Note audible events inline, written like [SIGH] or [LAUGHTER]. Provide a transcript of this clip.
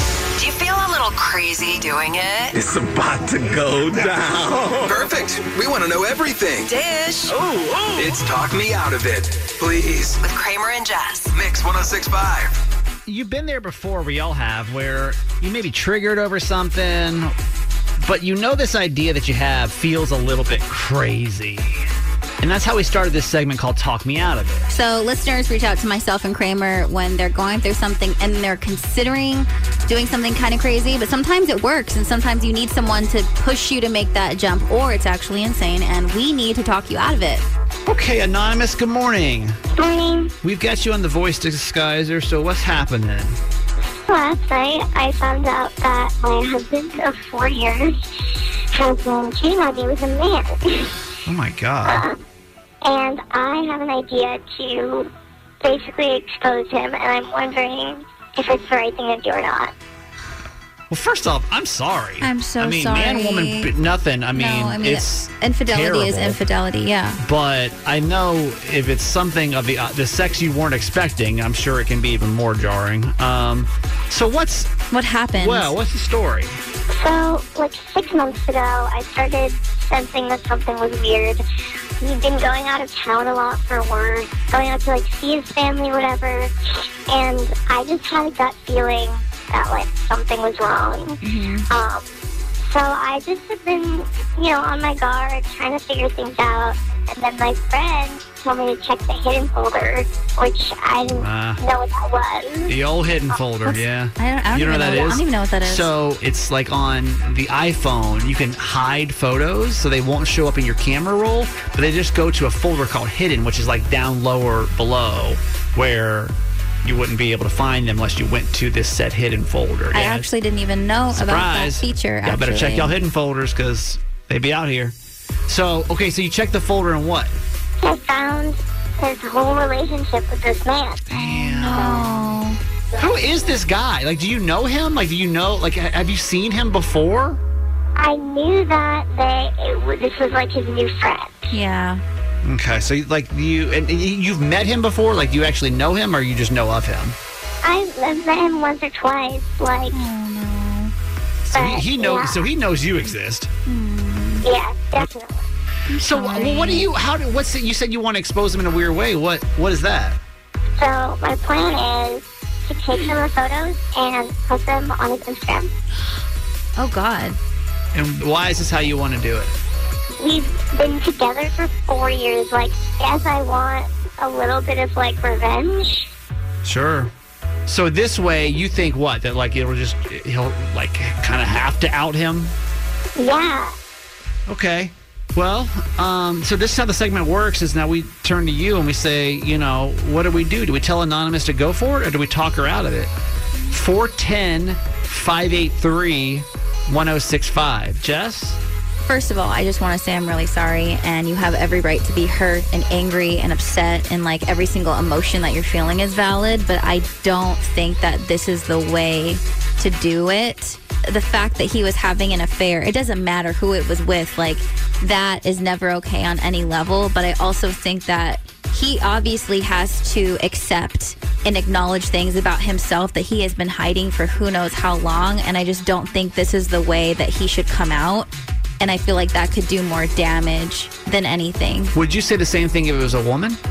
Do you feel a little crazy doing it? It's about to go down. Perfect. We want to know everything. Dish It's Talk Me Out of It. Please. with Kramer and Jess. Mix 1065. you've been there before we all have where you may be triggered over something but you know this idea that you have feels a little bit crazy and that's how we started this segment called talk me out of it So listeners reach out to myself and Kramer when they're going through something and they're considering doing something kind of crazy, but sometimes it works and sometimes you need someone to push you to make that jump or it's actually insane and we need to talk you out of it. okay anonymous good morning morning. we've got you on the voice disguiser so what's happening Last night, I found out that my husband of four years has been cheating on me with a man. [LAUGHS] oh my god And I have an idea to basically expose him, and I'm wondering if it's the right thing to do or not. well first off i'm sorry I'm so i mean man sorry. woman b- nothing i mean, no, I mean it's infidelity is terrible. infidelity, yeah. but I know if it's something of the uh, the sex you weren't expecting, I'm sure it can be even more jarring. Um, so what's What happened? well, what's the story? So, like six months ago, I started sensing that something was weird. We've been going out of town a lot for work, going out to like see his family, whatever. And I just had a gut feeling that like something was wrong. Um, so I just have been, you know, on my guard, trying to figure things out. And then my friend told me to check the hidden folder, which I didn't Ah. know what that was. The old hidden folder, Uh, What's- yeah. I don't- I don't you know even what that know- I is. don't even know what that is. So it's like on the iPhone, you can hide photos so they won't show up in your camera roll, but they just go to a folder called hidden, which is like down lower below where you wouldn't be able to find them unless you went to this set hidden folder. I Yeah. actually didn't even know about that Surprise. feature. Y'all better check actually. y'all hidden folders because they be out here. So, okay, so you check the folder and what? I found his whole relationship with this man. Oh. Who is this guy? Like, do you know him? Like, do you know, like, ha- have you seen him before? I knew that they, it, w- this was like his new friend. Yeah. Okay, so, like, you, and y- you've met him before? Like, do you actually know him or you just know of him? I I've met him once or twice, like, Oh So he, But, he knows, yeah. so he knows you exist. yeah, definitely. So, wh- well, what do you, how do, what's it, you said you want to expose him in a weird way. What, what is that? So my plan is to take some of the photos and put them on his Instagram. no. Oh God. And why is this how you want to do it? We've been together for four years. Like, yes, I want a little bit of like revenge. Sure. So this way, you think what? That like it'll just he'll like kind of have to out him. Yeah. Okay. Well, um, so this is how the segment works. Is now we turn to you and we say, you know, what do we do? Do we tell anonymous to go for it, or do we talk her out of it? 410-583-1065. Jess. First of all, I just want to say I'm really sorry, and you have every right to be hurt and angry and upset, and like every single emotion that you're feeling is valid, but I don't think that this is the way to do it. The fact that he was having an affair, it doesn't matter who it was with, like that is never okay on any level, but I also think that he obviously has to accept and acknowledge things about himself that he has been hiding for who knows how long. And I just don't think this is the way that he should come out. And I feel like that could do more damage than anything. Would you say the same thing if it was a woman?